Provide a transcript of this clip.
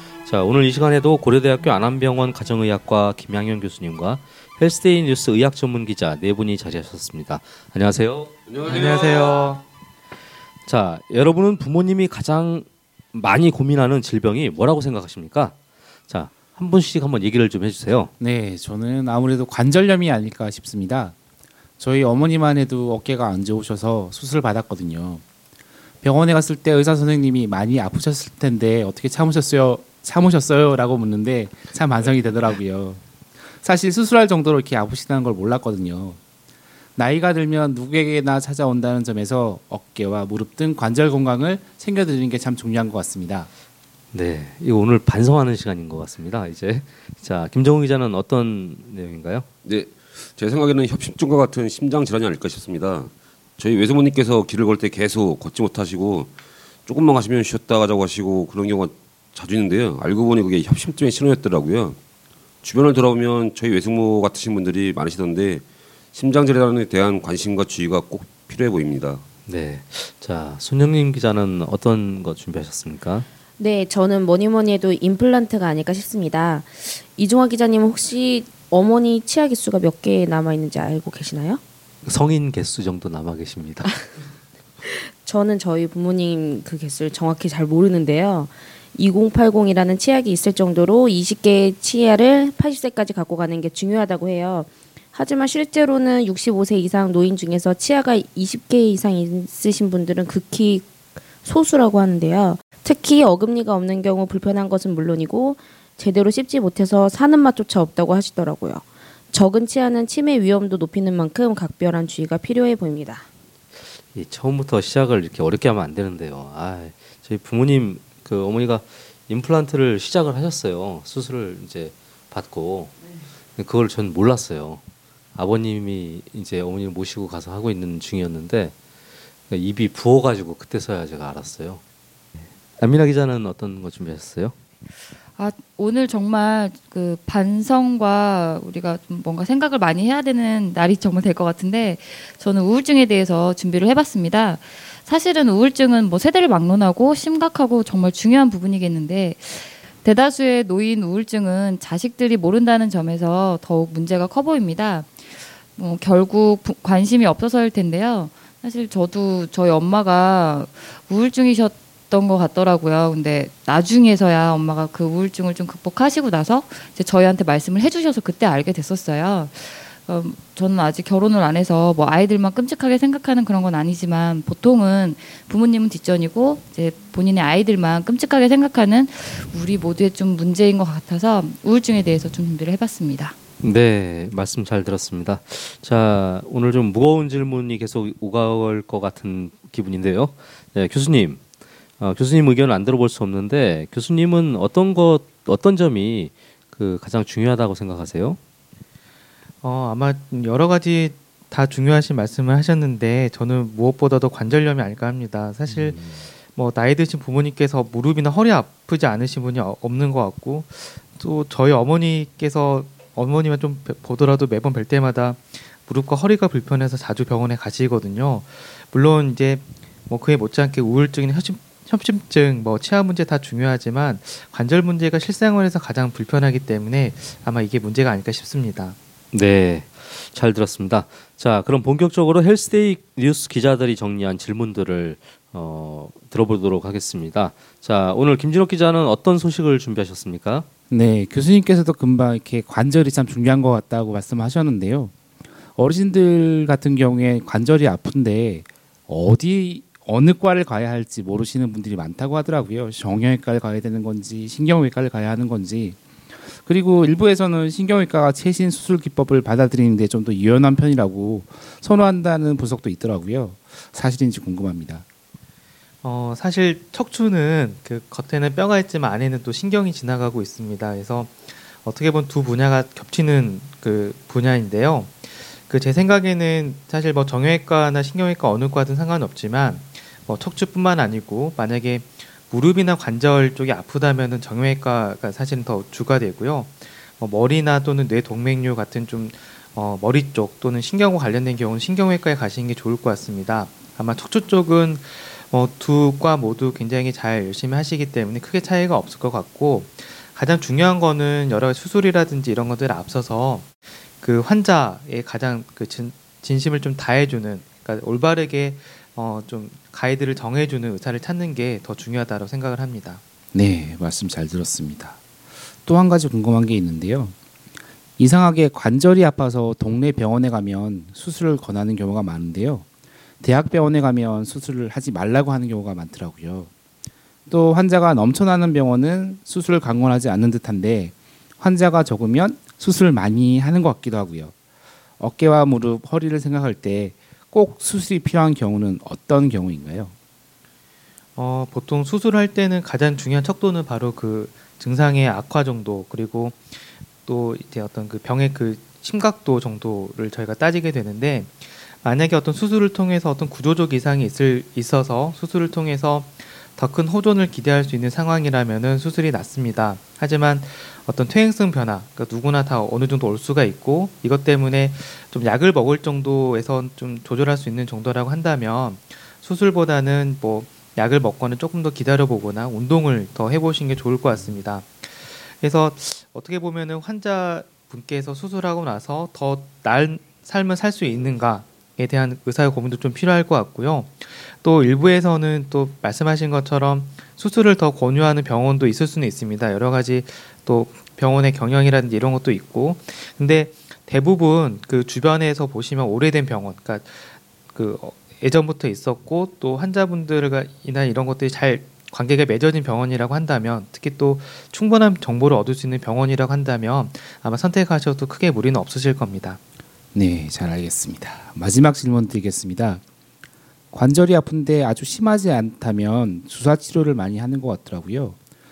자, 오늘 이 시간에도 고려대학교 안암병원 가정의학과 김양현 교수님과 헬스데이 뉴스 의학 전문 기자 네 분이 자리하셨습니다. 안녕하세요. 안녕하세요. 자, 여러분은 부모님이 가장 많이 고민하는 질병이 뭐라고 생각하십니까? 자, 한 분씩 한번 얘기를 좀 해주세요. 네, 저는 아무래도 관절염이 아닐까 싶습니다. 저희 어머니만 해도 어깨가 안 좋으셔서 수술을 받았거든요. 병원에 갔을 때 의사 선생님이 많이 아프셨을 텐데 어떻게 참으셨어요? 참으셨어요?라고 묻는데 참 반성이 되더라고요. 사실 수술할 정도로 이렇게 아프시다는 걸 몰랐거든요. 나이가 들면 누구에게나 찾아온다는 점에서 어깨와 무릎 등 관절 건강을 챙겨드리는 게 참 중요한 것 같습니다. 네, 이거 오늘 반성하는 시간인 것 같습니다. 이제 자 김정우 기자는 어떤 내용인가요? 네, 제 생각에는 협심증과 같은 심장 질환이 아닐까 싶습니다. 저희 외숙모님께서 길을 걸 때 계속 걷지 못하시고 조금만 가시면 쉬었다 가자고 하시고 그런 경우가 자주 있는데요. 알고 보니 그게 협심증의 신호였더라고요. 주변을 돌아보면 저희 외숙모 같으신 분들이 많으시던데 심장 질환에 대한 관심과 주의가 꼭 필요해 보입니다. 네, 자 손영림 기자는 어떤 거 준비하셨습니까? 네, 저는 뭐니 뭐니 해도 임플란트가 아닐까 싶습니다. 이종화 기자님 혹시 어머니 치아 개수가 몇 개 남아 있는지 알고 계시나요? 성인 개수 정도 남아 계십니다. 저는 저희 부모님 그 개수를 정확히 잘 모르는데요. 2080이라는 치약이 있을 정도로 20개의 치아를 80세까지 갖고 가는 게 중요하다고 해요. 하지만 실제로는 65세 이상 노인 중에서 치아가 20개 이상 있으신 분들은 극히 소수라고 하는데요. 특히 어금니가 없는 경우 불편한 것은 물론이고 제대로 씹지 못해서 사는 맛조차 없다고 하시더라고요. 적은 치아는 치매 위험도 높이는 만큼 각별한 주의가 필요해 보입니다. 이 처음부터 시작을 이렇게 어렵게 하면 안 되는데요. 아, 저희 부모님 그 어머니가 임플란트를 시작을 하셨어요. 수술을 이제 받고 그걸 전 몰랐어요. 아버님이 이제 어머니를 모시고 가서 하고 있는 중이었는데 입이 부어가지고 그때서야 제가 알았어요. 안민아 기자는 어떤 거 준비하셨어요? 아 오늘 정말 그 반성과 우리가 좀 뭔가 생각을 많이 해야 되는 날이 정말 될 것 같은데 저는 우울증에 대해서 준비를 해봤습니다. 사실은 우울증은 뭐 세대를 막론하고 심각하고 정말 중요한 부분이겠는데 대다수의 노인 우울증은 자식들이 모른다는 점에서 더욱 문제가 커 보입니다. 뭐 결국 부, 관심이 없어서일 텐데요. 사실 저도 저희 엄마가 우울증이셨 던 것 같더라고요. 근데 나중에서야 엄마가 그 우울증을 좀 극복하시고 나서 이제 저희한테 말씀을 해주셔서 그때 알게 됐었어요. 음, 저는 아직 결혼을 안 해서 뭐 아이들만 끔찍하게 생각하는 그런 건 아니지만 보통은 부모님은 뒷전이고 이제 본인의 아이들만 끔찍하게 생각하는 우리 모두의 좀 문제인 것 같아서 우울증에 대해서 좀 준비를 해봤습니다. 네, 말씀 잘 들었습니다. 자, 오늘 좀 무거운 질문이 계속 오가올 것 같은 기분인데요. 네, 교수님, 어, 교수님 의견을 안 들어볼 수 없는데 교수님은 어떤 것, 어떤 점이 그 가장 중요하다고 생각하세요? 어, 아마 여러 가지 다 중요하신 말씀을 하셨는데 저는 무엇보다도 관절염이 아닐까 합니다. 사실 음. 뭐 나이 드신 부모님께서 무릎이나 허리 아프지 않으신 분이 어, 없는 것 같고 또 저희 어머니께서 어머니만 좀 보더라도 매번 뵐 때마다 무릎과 허리가 불편해서 자주 병원에 가시거든요. 물론 이제 뭐 그에 못지않게 우울증이나 협심, 협심증, 뭐 치아 문제 다 중요하지만 관절 문제가 실생활에서 가장 불편하기 때문에 아마 이게 문제가 아닐까 싶습니다. 네. 잘 들었습니다. 자, 그럼 본격적으로 헬스데이 뉴스 기자들이 정리한 질문들을 어, 들어보도록 하겠습니다. 자, 오늘 김진욱 기자는 어떤 소식을 준비하셨습니까? 네, 교수님께서도 금방 이렇게 관절이 참 중요한 것 같다고 말씀하셨는데요. 어르신들 같은 경우에 관절이 아픈데 어디 어느 과를 가야 할지 모르시는 분들이 많다고 하더라고요. 정형외과를 가야 되는 건지 신경외과를 가야 하는 건지 그리고 일부에서는 신경외과가 최신 수술 기법을 받아들이는데 좀 더 유연한 편이라고 선호한다는 분석도 있더라고요. 사실인지 궁금합니다. 어, 사실 척추는 그 겉에는 뼈가 있지만 안에는 또 신경이 지나가고 있습니다. 그래서 어떻게 보면 두 분야가 겹치는 그 분야인데요. 그 제 생각에는 사실 뭐 정형외과나 신경외과 어느 과든 상관없지만 뭐 척추뿐만 아니고 만약에 무릎이나 관절 쪽이 아프다면은 정형외과가 사실은 더 주가 되고요. 뭐 머리나 또는 뇌 동맥류 같은 좀 어, 머리 쪽 또는 신경과 관련된 경우는 신경외과에 가시는 게 좋을 것 같습니다. 아마 척추 쪽은 어, 두과 모두 굉장히 잘 열심히 하시기 때문에 크게 차이가 없을 것 같고 가장 중요한 거는 여러 수술이라든지 이런 것들 앞서서 그 환자의 가장 그 진, 진심을 좀 다해주는 그러니까 올바르게 어, 좀 가이드를 정해주는 의사를 찾는 게 더 중요하다고 생각을 합니다. 네, 말씀 잘 들었습니다. 또 한 가지 궁금한 게 있는데요. 이상하게 관절이 아파서 동네 병원에 가면 수술을 권하는 경우가 많은데요. 대학병원에 가면 수술을 하지 말라고 하는 경우가 많더라고요. 또 환자가 넘쳐나는 병원은 수술을 강권하지 않는 듯한데 환자가 적으면 수술을 많이 하는 것 같기도 하고요. 어깨와 무릎, 허리를 생각할 때 꼭 수술이 필요한 경우는 어떤 경우인가요? 어, 보통 수술할 때는 가장 중요한 척도는 바로 그 증상의 악화 정도 그리고 또 이제 어떤 그 병의 그 심각도 정도를 저희가 따지게 되는데 만약에 어떤 수술을 통해서 어떤 구조적 이상이 있을 있어서 수술을 통해서 더 큰 호전을 기대할 수 있는 상황이라면은 수술이 낫습니다. 하지만 어떤 퇴행성 변화, 그러니까 누구나 다 어느 정도 올 수가 있고 이것 때문에 좀 약을 먹을 정도에서 좀 조절할 수 있는 정도라고 한다면 수술보다는 뭐 약을 먹거나 조금 더 기다려 보거나 운동을 더 해보시는 게 좋을 것 같습니다. 그래서 어떻게 보면은 환자 분께서 수술하고 나서 더 나은 삶을 살 수 있는가에 대한 의사의 고민도 좀 필요할 것 같고요. 또 일부에서는 또 말씀하신 것처럼 수술을 더 권유하는 병원도 있을 수는 있습니다. 여러 가지 또 병원의 경영이라든지 이런 것도 있고, 근데 대부분 그 주변에서 보시면 오래된 병원, 그러니까 그 어, 예전부터 있었고 또 환자분들과 이나 이런 것들이 잘 관계가 맺어진 병원이라고 한다면 특히 또 충분한 정보를 얻을 수 있는 병원이라고 한다면 아마 선택하셔도 크게 무리는 없으실 겁니다. 네, 잘 알겠습니다. 마지막 질문 드리겠습니다. 관절이 아픈데 아주 심하지 않다면 주사 치료를 많이 하는 것 같더라고요.